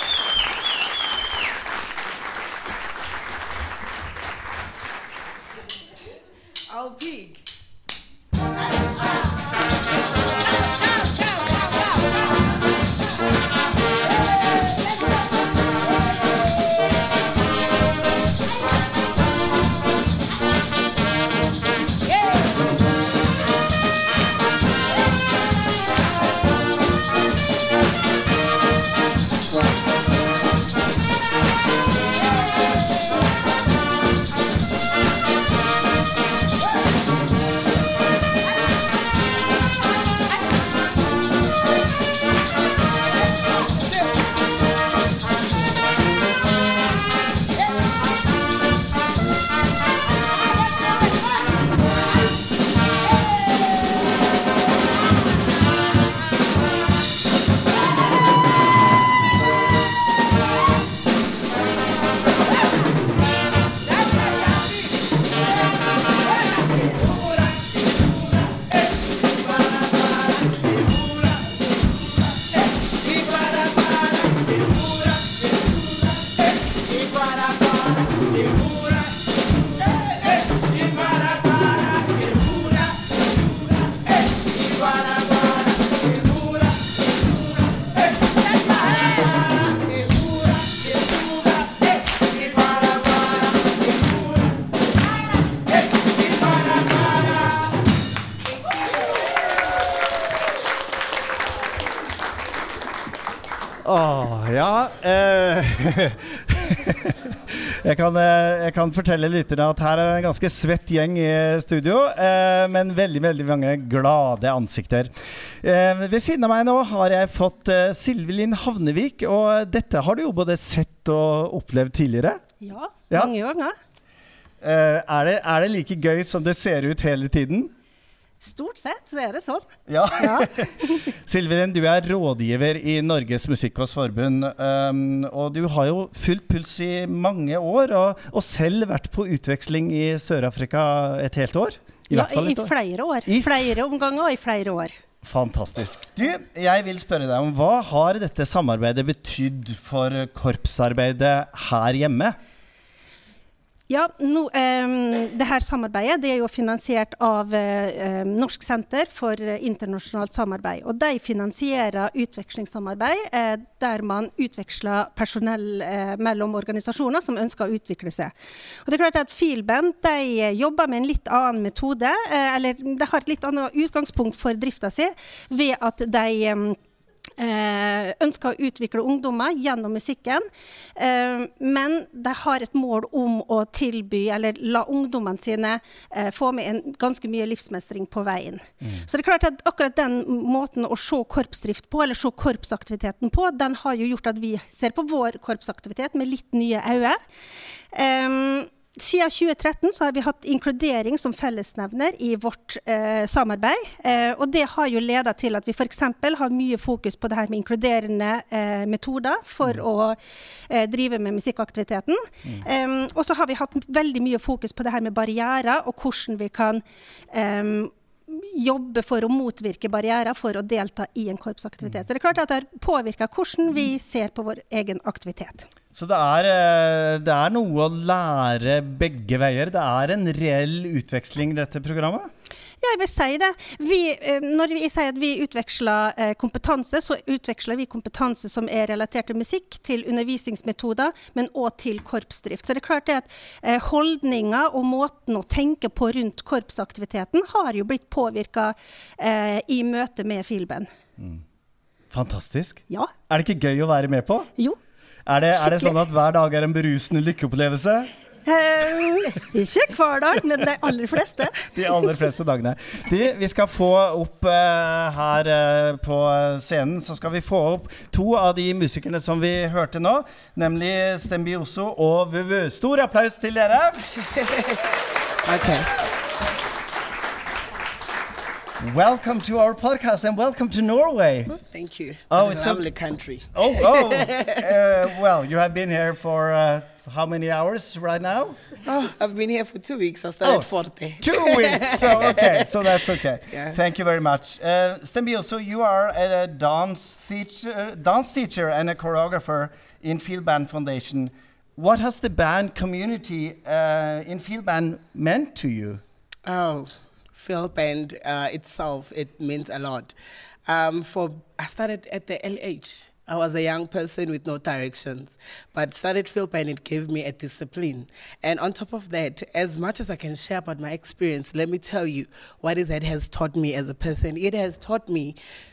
jeg, kan, eh, jeg, kan, fortelle lytterne at her er det en ganske svett gjeng i studio. Eh, men veldig veldig mange glade ansikter. Eh, ved siden av meg nå har jeg fått eh, Silvelin Havnevik. Og dette har du jo både sett og opplevd tidligere? Ja, mange ja. ganger. Eh, er, det, er det like gøy som det ser ut hele tiden? Stort sett så er det sånn. Ja. ja. Silvien, du er rådgiver i Norges Musikkårs Forbund. Um, og du har jo fulgt puls i mange år, og, og selv vært på utveksling i Sør-Afrika et helt år? I ja, i år. flere år. I flere omganger og i flere år. Fantastisk. Du, jeg vil spørre deg om hva har dette samarbeidet betydd for korpsarbeidet her hjemme? Ja, no, um, det her samarbeidet det er jo finansiert av uh, Norsk senter for internasjonalt samarbeid. Og de finansierer utvekslingssamarbeid uh, der man utveksler personell uh, mellom organisasjoner som ønsker å utvikle seg. Og det er klart at Feelband de jobber med en litt annen metode, eller de har et litt annet utgangspunkt for drifta si, ved at de um, Eh, ønsker å utvikle ungdommer gjennom musikken. Eh, men de har et mål om å tilby, eller la ungdommene sine eh, få med en ganske mye livsmestring på veien. Mm. Så det er klart at akkurat den måten å se korpsdrift på, eller se korpsaktiviteten på, den har jo gjort at vi ser på vår korpsaktivitet med litt nye øyne. Um, siden 2013 så har vi hatt inkludering som fellesnevner i vårt eh, samarbeid. Eh, og det har jo leda til at vi f.eks. har mye fokus på det her med inkluderende eh, metoder for mm. å eh, drive med musikkaktiviteten. Mm. og så har vi hatt veldig mye fokus på det her med barrierer, og hvordan vi kan jobbe for å motvirke barrierer for å delta i en korpsaktivitet. Mm. Så det er klart at det har påvirka hvordan vi ser på vår egen aktivitet. Så det er, eh, det er, noe å lære begge veier. Det er en reell utveksling, dette programmet? Ja, jeg vil si det. Vi, eh, når vi sier at vi utveksler eh, kompetanse, så utveksler vi kompetanse som er relatert til musikk, til undervisningsmetoder, men òg til korpsdrift. Så det er klart det at holdninger og måten å tenke på rundt korpsaktiviteten har jo blitt påvirka eh, i møte med Filben. Mm. Fantastisk. Ja. Er det ikke gøy å være med på? Jo, er det, er det, sånn at hver dag er en berusende lykkeopplevelse? Uh, ikke hver dag, men de aller fleste. de aller fleste dagene. De, vi skal få opp uh, her uh, på scenen Så skal vi få opp to av de musikerne som vi hørte nå, nemlig Stembioso og Vuvu. Stor applaus til dere. okay. Welcome to our podcast and welcome to Norway. Thank you. Oh, it's a lovely country. Oh, oh. uh, well, you have been here for uh, how many hours right now? Oh, I've been here for two weeks. I started oh, 40. Two weeks. So okay, so that's okay. Yeah. Thank you very much, uh, Stembio. So you are a dance teacher, dance teacher, and a choreographer in Field Band Foundation. What has the band community uh, in Field Band meant to you? Oh field band uh, itself, it means a lot. Um, for I started at the LH. I was a young person with no directions, but started field band. It gave me a discipline, and on top of that, as much as I can share about my experience, let me tell you what is that has taught me as a person. It has taught me